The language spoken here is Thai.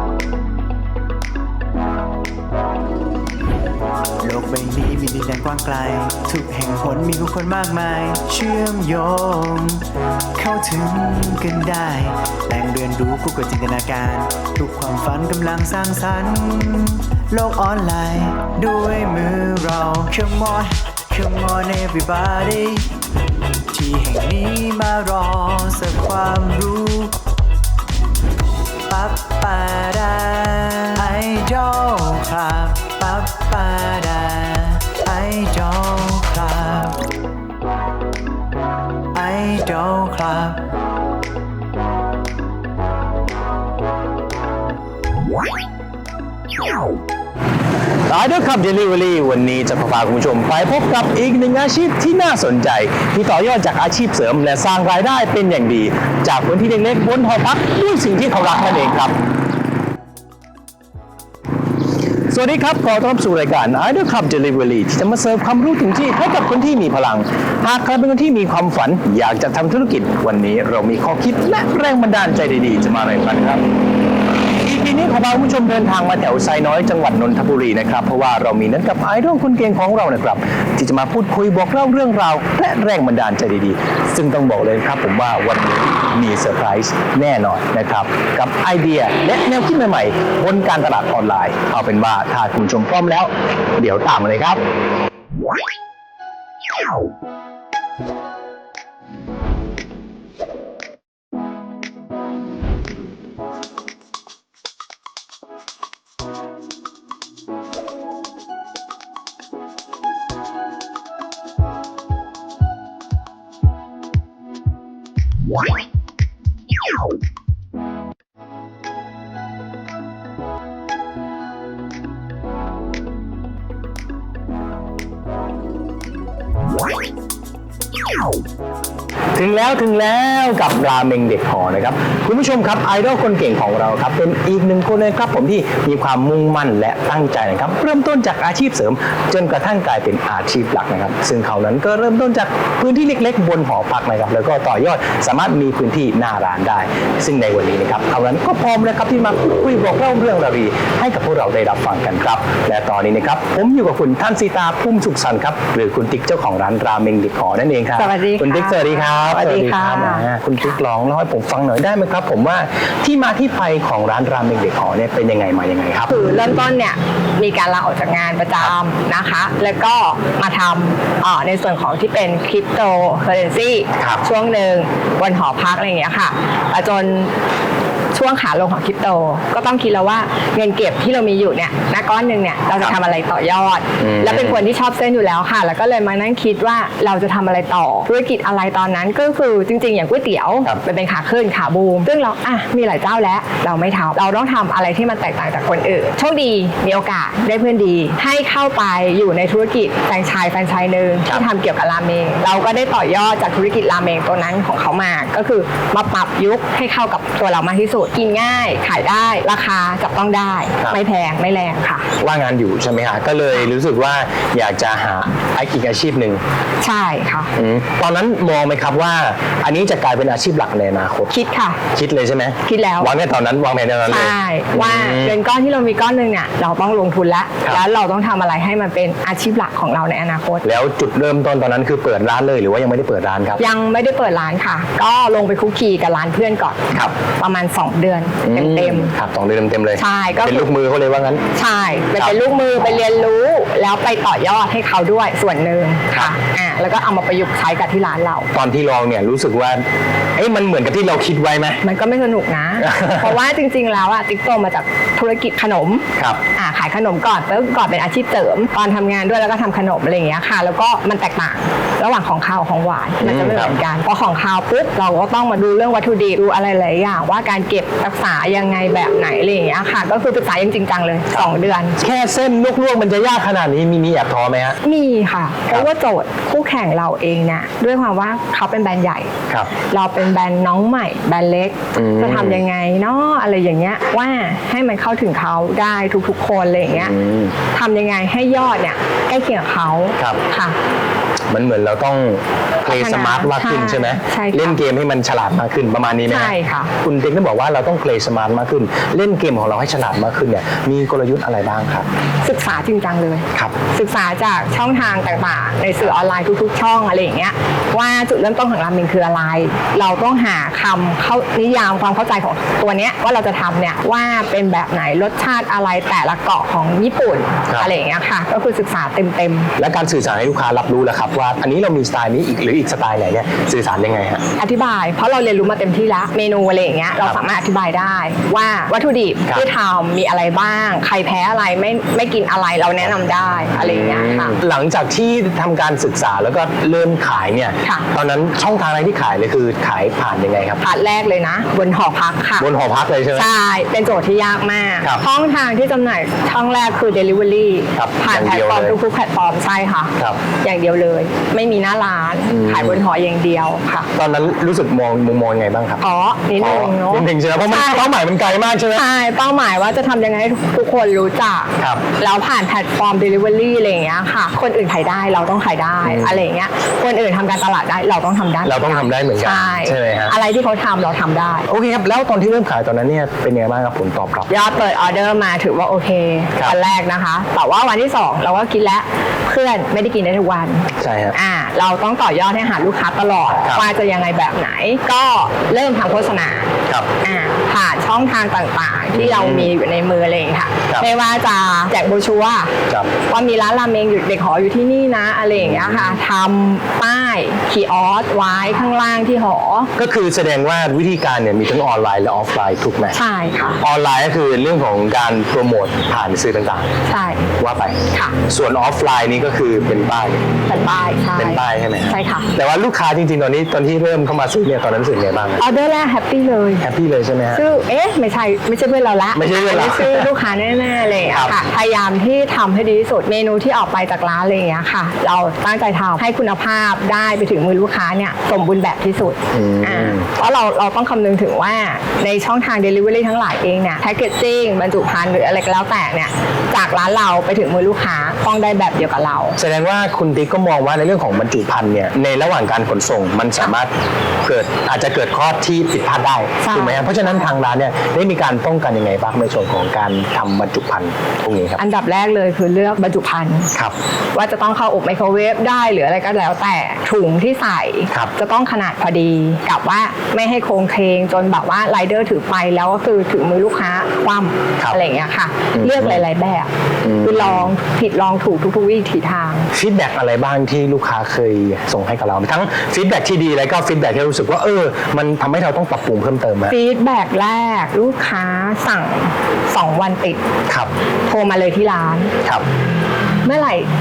แดนกว้างไกล ทุกแห่งหนมีผู้คนมากมาย เชื่อมโยง เข้าถึงกันได้แหล่งเรียนรู้คู่กับจินตนาการ ทุกความฝันกำลังสร้างสรรค์ โลกออนไลน์ ด้วยมือเรา Come on Come on everybody ที่แห่งนี้มารอสักความรู้ปั๊บปาดาไอดอลครับปั๊บปาดา ไอดอลครับไอดอลครับรายด้วยขับ Delivery วันนี้จะพาคุณผู้ชมไปพบกับอีกหนึ่งอาชีพที่น่าสนใจ ที่ต่อยอดจากอาชีพเสริมและสร้างรายได้เป็นอย่างดี จากพื้นที่เล็กๆบนหอพักด้วยสิ่งที่เขารักนั่นเองครับ สวัสดีครับ ขอต้อนรับสู่รายการ Idol Club Delivery ที่จะมาเสิร์ฟความรู้ถึงที่ให้กับคนที่มีพลัง หากใครเป็นคนที่มีความฝัน อยากจะทำธุรกิจ วันนี้เรามีข้อคิดและแรงบันดาลใจดีๆ จะมาแรงกันครับอีพีนี้ขอพาคุณผู้ชมเดินทางมาแถวไซน้อยจังหวัดนนทบุรีนะครับ เพราะว่าเรามีนัดกับไอดอลคนเก่งของเรานะครับ ที่จะมาพูดคุยบอกเล่าเรื่องราว และแรงบันดาลใจดีๆ ซึ่งต้องบอกเลยครับผมว่าวันนี้ มีเซอร์ไพรส์แน่นอนนะครับ กับไอเดียและแนวคิดใหม่ๆ บนการตลาดออนไลน์ เอาเป็นว่าถ้าคุณชมพร้อมแล้ว เดี๋ยวตามมาเลยครับ แล้วถึงแล้ว กับราเมงเด็กหอนะครับคุณผู้ชมครับไอดอลคนเก่งของเราครับเป็นอีกหนึ่งคนเลยครับผมที่มีความมุ่งมั่นและตั้งใจนะครับ เริ่มต้นจากอาชีพเสริม จนกระทั่งกลายเป็นอาชีพหลักนะครับ ซึ่งเขานั้นก็เริ่มต้นจากพื้นที่เล็ก ๆ บนหอพักนะครับ แล้วก็ต่อยอดสามารถมีพื้นที่หน้าร้านได้ ซึ่งในวันนี้นะครับเขานั้นก็พร้อมแล้วครับที่มาพูดคุยบอกเล่าเรื่องราวดีให้กับพวกเราได้รับฟังกันครับ และตอนนี้นะครับผมอยู่กับคุณท่านสีตาพุ่มสุขสันต์ครับหรือคุณติ๊กเจ้าของร้านราเมงเด็กหอนั่นเองครับสวัสดีค่ะคุณติ๊กสวัสดีครับสวัสดีค่ะรับอ่าคุณติ๊กลองเล่าให้ผมฟังหน่อยได้ไหมครับ ผมว่าที่มาที่ไปของร้านรามเมงเด็กหอเนี่ยเป็นยังไงมายังไงครับ คือเริ่มต้นเนี่ยมีการลาออกจากงานประจำนะคะ แล้วก็มาทำเอ่อในส่วนของที่เป็นคริปโตเคอเรนซีครับ ช่วงหนึ่งบนหอพักอะไรอย่างเงี้ยค่ะแต่จน ช่วงขาลงของคริปโต ก็ต้องคิดแล้วว่าเงินเก็บที่เรามีอยู่เนี่ยณก้อนหนึ่งเนี่ยเราจะทำอะไรต่อยอด อืม และเป็นคนที่ชอบเส้นอยู่แล้วค่ะ แล้วก็เลยมานั่งคิดว่าเราจะทำอะไรต่อธุรกิจอะไรตอนนั้นก็คือจริง ๆ อย่างก๋วยเตี๋ยวครับมันเป็นขาขึ้นขาบูม ซึ่งเราอะมีหลายเจ้าแล้ว เราไม่ทำเราต้องทำอะไรที่มันแตกต่างจากคนอื่นโชคดีมีโอกาสได้เพื่อนดี ให้เข้าไปอยู่ในธุรกิจแฟรนไชส์แฟรนไชส์หนึ่งครับ ที่ทำเกี่ยวกับราเมงเราก็ได้ต่อยอดจากธุรกิจราเมงตัวนั้นของเขามา ก็คือมาปรับยุคให้เข้ากับตัวเรามากที่สุดกินง่าย ขายได้ ราคาจับต้องได้ ครับ ไม่แพง ไม่แรงค่ะ ว่างงานอยู่ใช่ไหมฮะก็เลยรู้สึกว่าอยากจะหาอาชีพอาชีพหนึ่งใช่ค่ะ อืมตอนนั้นมองไหมครับว่า อันนี้จะกลายเป็นอาชีพหลักในอนาคต คิดค่ะ คิดเลยใช่ไหมคิดแล้ว วางในตอนนั้นวางแผนในตอนนั้นเลยใช่ ว่าอืม เงินก้อนที่เรามีก้อนหนึ่งเนี่ยเราต้องลงทุนแล้วครับ แล้วเราต้องทำอะไรให้มันเป็นอาชีพหลักของเราในอนาคต แล้วจุดเริ่มต้นตอนนั้นคือเปิดร้านเลยหรือว่ายังไม่ได้เปิดร้านครับ ยังไม่ได้เปิดร้านค่ะ ก็ลงไปคุกคีกับร้านเพื่อนก่อนครับ ประมาณ 2เดือนเต็มอืครับสองเดือนเต็มๆเลย ใช่ก็เป็นลูกมือเขาเลยว่างั้นๆใช่ไปครับเป็นลูกมือไปเรียนรู้แล้วไปต่อยอดให้เขาด้วยส่วนหนึ่งครัค่ะบอ่าแล้วก็เอามาประยุกต์ใช้กับที่ร้านเรา ตอนที่ลองเนี่ยรู้สึกว่าเอ้ยมันเหมือนกับที่เราคิดไว้ไหมมันก็ไม่สนุกนะ เพราะว่าจริง ๆ แล้วอะติ๊กโตมาจากธุรกิจขนมครับอ่าขายขนมก่อนแล้วก่อนเป็นอาชีพเสริมตอนทำงานด้วยแล้วก็ทำขนมอะไรอย่างเงี้ยค่ะ แล้วก็มันแตกต่างระหว่างของคาวกับของหวานมันจะไม่เหมือนกันพอของคาวปุ๊บเราก็ต้องมาดูเรื่องวัตถุดิบดูอะไรหลายอย่างว่าการเก็บรักษายังไงแบบไหนอะไรอย่างเงี้ยค่ะ ก็คือศึกษาอย่างจริงจังเลยสองเดือน แค่เส้นลวกๆมันจะยากขนาดนี้มีมีแอบท้อไหมฮะ มีค่ะ เพราะว่าโจทย์คู่แข่งเราเองเนี่ยด้วยความว่าเขาเป็นแบรนด์ใหญ่ ครับ เราเป็นแบรนด์น้องใหม่ แบรนด์เล็ก อืมจะทำยังไงเนาะอะไรอย่างเงี้ยว่าให้มันเข้าถึงเขาได้ทุกๆคนอะไรอย่างเงี้ยอืมทำยังไงให้ยอดเนี่ยใกล้เคียงกับเขาครับ ค่ะ มันเหมือนเราต้องเพลย์พัสฒนามาร์ทมากขึ้นใช่ใช่ไหมใช่ค่ะเล่นเกมให้มันฉลาดมากขึ้นประมาณนี้ไหมฮใช่ค่ะ คุณเต็งได้บอกว่าเราต้องเพลย์สมาร์ทมากขึ้น เล่นเกมของเราให้ฉลาดมากขึ้นเนี่ยมีกลยุทธ์อะไรบ้างครับศึกษาจริงจังเลย ครับ ศึกษาจากช่องทางต่างๆ ในสื่อออนไลน์ทุกๆ ช่องอะไรอย่างเงี้ยว่าจุดเริ่มต้นของราเมงคืออะไร เราต้องหาคำเข้านิยามความเข้าใจของตัวเนี้ยว่าเราจะทำเนี่ยว่าเป็นแบบไหนรสชาติอะไรแต่ละเกาะของญี่ปุ่นครับ อะไรอย่างเงี้ยค่ะ ก็คือศึกษาเต็มๆและการสื่อสารให้ลูกค้ารับรู้แล้วครับว่าอันนี้เรามีสไตล์นี้อีกหรืออีกสไตล์ไหนเนี่ยสื่อสารยังไงฮะ อธิบาย เพราะเราเรียนรู้มาเต็มที่แล้วเมนูอะไรอย่างเงี้ยเราครับสามารถอธิบายได้ ว่าวัตถุดิบครับ ที่ทำมีอะไรบ้าง ใครแพ้อะไรไม่ไม่กินอะไรเราแนะนำได้อะไรอย่างเงี้ยค่ะ หลังจากที่ทำการศึกษาแล้วก็เริ่มขายเนี่ยค่ะ ตอนนั้นช่องทางอะไรที่ขายเลยคือขายผ่านยังไงครับพาร์ทแรกเลยนะ บนหอพักค่ะ บนหอพักเลยใช่ไหม ใช่ เป็นโจทย์ที่ยากมากครับช่องทางที่จำหน่ายช่องแรกคือ Delivery ครับผ่านอย่างแพลเดีตยวฟอร์มเลยทุกๆแพลตฟอร์มใช่ค่ะ ครับ อย่างเดียวเลยไม่มีหน้าร้านอืม ขายบนหออย่างเดียวค่ะ ตอนนั้นรู้สึกมองมุมมองยังไงบ้างครับอ๋อนิดนึงเนาะ นิดนึงใช่ไหมเพราะมันใช่ เป้าหมายมันไกลมากใช่ไหม ใช่เป้าหมายว่าจะทำยังไงให้ทุกคนรู้จัก ครับแล้วผ่านแพลตฟอร์ม Delivery อะไรอย่างเงี้ยค่ะ คนอื่นขายได้เราต้องขายได้อืมอะไรอย่างเงี้ย คนอื่นทำการตลาดได้เราต้องทำได้เราต้องทำได้เหมือนกันใช่ใช่ไหมฮะ อะไรที่เขาทำเราทำได้ โอเคครับ แล้วตอนที่เริ่มขายตอนนั้นเนี่ยเป็นยังไงบ้างครับผลตอบรับ ยอดเปิดออเดอร์มาถือว่าโอเคครับ วันแรกนะคะ แต่ว่าวันที่ 2 เราก็คิดแล้วเพื่อนไม่ได้กินได้ทุกวัน ใช่ครับอ่าเราต้องต่อยอดให้หาลูกค้าตลอดครับว่าจะยังไงแบบไหน ก็เริ่มทำโฆษณาครับอ่าผ่านช่องทางต่างๆ ที่เรามีอยู่ในมืออะไรอย่างเงี้ยค่ะ ครับ ไม่ว่าจะแจกโบรชัวร์ ครับ ว่ามีร้านราเมงอยู่เด็กหออยู่ที่นี่นะ อะไรอย่างเงี้ยค่ะทำป้ายคีออสไว้ข้างล่างที่หอ ก็คือแสดงว่าวิธีการเนี่ยมีทั้งออนไลน์และออฟไลน์ถูกไหมใช่ค่ะ ออนไลน์ก็คือเรื่องของการโปรโมทผ่านสื่อต่างใช่ ๆ ว่าไป ค่ะ ส่วนออฟไลน์นี่ก็คือเป็นป้าย เป็นป้ายใช่เป็นป้ายใช่ไหมใช่ค่ะ แต่ว่าลูกค้าจริงๆตอนนี้ตอนที่เริ่มเข้ามาซื้อเนี่ยตอนนั้นรู้สึกไงบ้างออเดอร์แรกแฮปปี้เลยแฮปปี้เลยใช่ไหมฮะชื่อเอ๊ะไม่ใช่ไม่ใช่เพื่อนเราละไม่ใช่เพื่อนเราไม่ใช่ลูกค้าแน่ๆเลยครัอะบค่ะพยายามที่ทำให้ดีที่สุดเมนูที่ออกไปจากร้านอะไรอย่างเงี้ยค่ะ เราตั้งใจทำให้คุณภาพได้ไปถึงมือลูกค้าเนี่ยสมบูรณ์แบบที่สุดอืมอ่าเพราะเราเราต้องคำนึงถึงว่าในช่องทาง Delivery ทั้งหลายเองเนี่ยแพคเกจจิ้งบรรจุภัณฑ์หรืออะไรก็แล้วแต่เนี่ยจากร้านเราไปถึงมือลูกค้าต้องได้แบบเดียวกับเรา แสดงว่าคุณติ๊กก็มองว่าในเรื่องของบรรจุภัณฑ์เนี่ยในระหว่างการขนส่งมันสามารถเกิดอาจจะเกิดข้อที่ผิดพลาดได้ใช่ถูกไหมครับเพราะฉะนั้นทางร้านเนี่ยได้มีการป้องกันยังไงบ้างในส่วนของการทำบรรจุภัณฑ์พวกนี้ครับอันดับแรกเลยคือเลือกบรรจุภัณฑ์ ครับ ว่าจะต้องเข้าอบไมโครเวฟได้หรืออะไรก็แล้วแต่ถุงที่ใส่ ครับจะต้องขนาดพอดีกับว่าไม่ให้โครงเคงจนแบบว่าไรเดอร์ถือไปแล้วก็คือถึงมือลูกค้าคว่ครับำอะไรอย่างเงี้ยค่ะ อืมเลือกหลาย ๆ แบบ อืม คือลองผิดลองถูกทุกๆวิถีทาง ฟีดแบ็กอะไรบ้างที่ลูกค้าเคยส่งให้กับเรา ทั้งฟีดแบ็กที่ดีแล้วก็ฟีดแบ็กที่รู้สึกว่าเออ มันทำให้เราต้องปรับปรุงเพิ่มเติมอะฟีดแบ็กแรกลูกค้าสั่ง2วันติด ครับโทรมาเลยที่ร้าน ครับ เมื่อไหร่